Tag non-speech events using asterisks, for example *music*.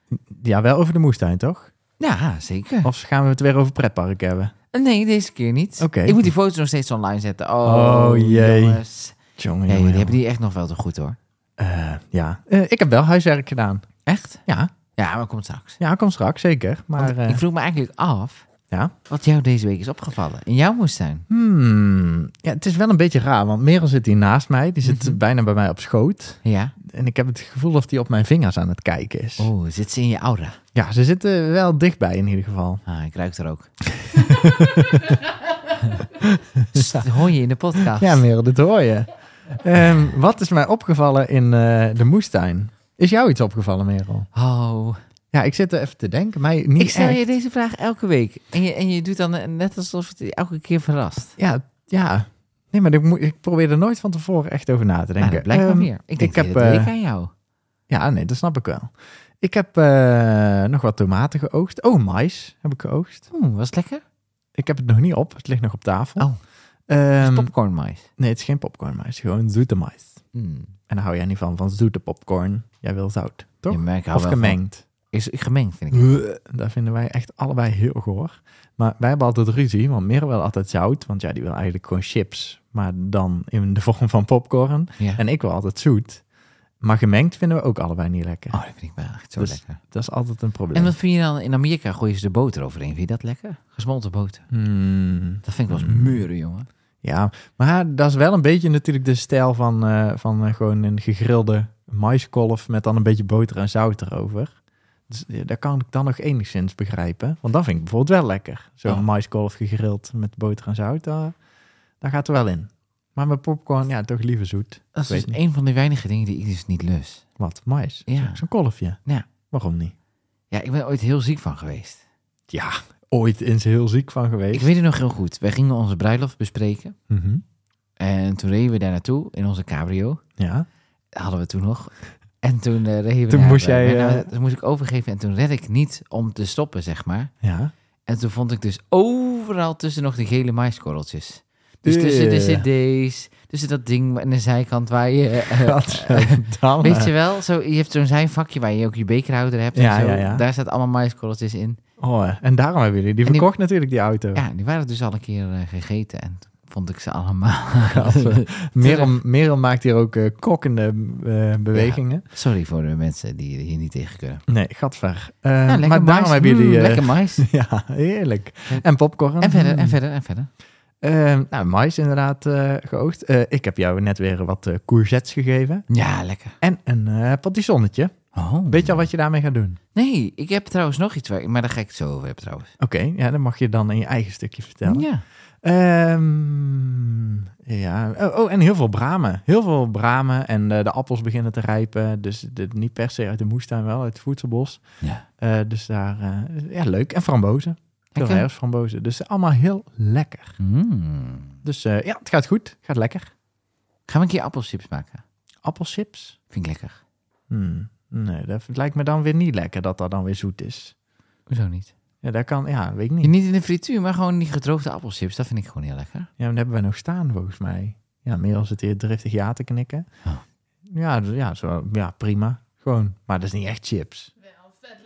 ja, wel over de moestuin toch? Ja, zeker. Eh, Of gaan we het weer over pretpark hebben? Nee, deze keer niet. Oké. Ik moet die foto's nog steeds online zetten. Oh, Oh, jee. jongens. Jongen, Hey, jongen, die hebben jongen. die echt nog wel te goed hoor. Eh, ja, Eh, ik heb wel huiswerk gedaan. Echt? Ja, Ja, maar komt straks. ja, kom straks, zeker. Maar Want eh, ik vroeg me eigenlijk af ja. wat jou deze week is opgevallen in jouw moestuin. Hmm. ja, het is wel een beetje raar, want Merel zit hier naast mij. Die zit bijna bij mij op schoot. Ja. En ik heb het gevoel dat die op mijn vingers aan het kijken is. Oh, zit ze in je aura? Ja, ze zitten wel dichtbij in ieder geval. Ah, ik ruik *laughs* er ook. Dus dat hoor je in de podcast. Ja, Merel, dit hoor je. Ehm, wat is mij opgevallen in eh, de moestuin? Is jou iets opgevallen, Merel? Oh, Ja, ik zit er even te denken. Mij niet ik stel echt. je deze vraag elke week. En je, en je doet dan eh, net alsof het je elke keer verrast. Ja, ja. Nee, maar ik, moet- ik probeer er nooit van tevoren echt over na te denken. Maar Nou, dat blijkt maar Ehm, weer. Ik denk ik dat heb, het leek eh, aan jou. Ja, nee, dat snap ik wel. Ik heb eh, nog wat tomaten geoogst. Oh, mais heb ik geoogst. Oeh, was het lekker? Ik heb het nog niet op. Het ligt nog op tafel. Oh. Ehm, Popcorn mais. nee, het is geen popcorn mais. Gewoon zoete mais. Hmm. En daar hou jij niet van, van zoete popcorn. Jij wil zout, toch? Ja, maar ik hou of wel van- gemengd. Is gemengd, vind ik. Bleh, Dat vinden wij echt allebei heel goor. Maar wij hebben altijd ruzie, want Merel wil altijd zout. Want ja, die wil eigenlijk gewoon chips. Maar dan in de *laughs* vorm van popcorn. Ja. En ik wil altijd zoet. Maar gemengd vinden we ook allebei niet lekker. Oh, dat vind ik wel echt zo Dus- lekker. Dat is altijd een probleem. En wat vind je dan? In Amerika gooien ze de boter overheen. Vind je dat lekker? Gesmolten boter. Hmm, Dat vind ik wel eens muren, jongen. ja, maar dat is wel een beetje natuurlijk de stijl van, eh, van eh, gewoon een gegrilde maiskolf met dan een beetje boter en zout erover. Dus ja, dat kan ik dan nog enigszins begrijpen. Want dat vind ik bijvoorbeeld wel lekker. Zo'n Ja. maiskolf gegrild met boter en zout, daar, daar gaat er wel in. Maar met popcorn, ja, toch liever zoet. Dat is Weet dus niet. een van de weinige dingen die ik dus niet lust. Wat, mais? Ja. Zo- Zo'n kolfje? Ja. Waarom niet? Ja, ik ben er ooit heel ziek van geweest. Ja, ooit eens heel ziek van Ik geweest. weet het nog heel goed. Wij gingen onze bruiloft bespreken. Mhm. En toen reden we daar naartoe in onze cabrio. Ja. Dat hadden we toen nog. En toen eh, reden we Toen naar- moest jij, eh, eh, toen moest ik overgeven en toen red ik niet om te stoppen, zeg maar. Ja. En toen vond ik dus overal tussen nog die gele maiskorreltjes. Dus tussen de cd's, tussen dat ding aan de zijkant waar je... eh, eh, *laughs* Gadverdamme. Weet je wel, zo, je hebt zo'n zijn vakje waar je ook je bekerhouder hebt. Ja, en zo. ja, ja. Daar staat allemaal maiskorreltjes in. Oh, en daarom hebben jullie die En die- verkocht natuurlijk, die auto. Ja, die waren dus al een keer eh, gegeten en toen vond ik ze *laughs* allemaal. Gadver- Merel, Merel maakt hier ook eh, kokkende eh, bewegingen. *laughs* Sorry voor de mensen die hier niet tegen kunnen. Nee, gadver. Eh, Ja, lekker maar daarom mais. hebben Mm, jullie... eh, *laughs* lekker mais. ja, heerlijk. En popcorn. *laughs* En verder, en Mm. verder, en verder. Eh, nou, mais inderdaad eh geoogst. Eh, ik heb jou net weer wat eh courgettes gegeven. Ja, lekker. En een eh patissonnetje. Oh. Weet je al wat je daarmee gaat doen? Nee, ik heb trouwens nog iets, waar, maar daar ga ik het zo over hebben trouwens. Oké, ja, dat mag je dan in je eigen stukje vertellen. Ja. Ehm, ja, oh, oh, en heel veel bramen. Heel veel bramen en eh, de appels beginnen te rijpen. Dus dit niet per se uit de moestuin, wel uit het voedselbos. ja. Eh, dus daar, eh, ja, leuk. En frambozen. Veel Lekker. herfstframbozen. Dus allemaal heel lekker. Mm. Dus eh, ja, het gaat goed. Gaat lekker. Gaan we een keer appelchips maken? Appelchips? Vind ik lekker. Hmm, Nee, dat lijkt me dan weer niet lekker dat dat dan weer zoet is. Hoezo niet? Ja, dat kan, ja, weet ik niet. Niet in de frituur, maar gewoon die gedroogde appelchips. Dat vind ik gewoon heel lekker. Ja, maar dat hebben we nog staan volgens mij. Ja, Merel zit hier driftig ja te knikken. Oh. Ja, dus- ja, zo, ja, prima. Gewoon. Maar dat is niet echt chips.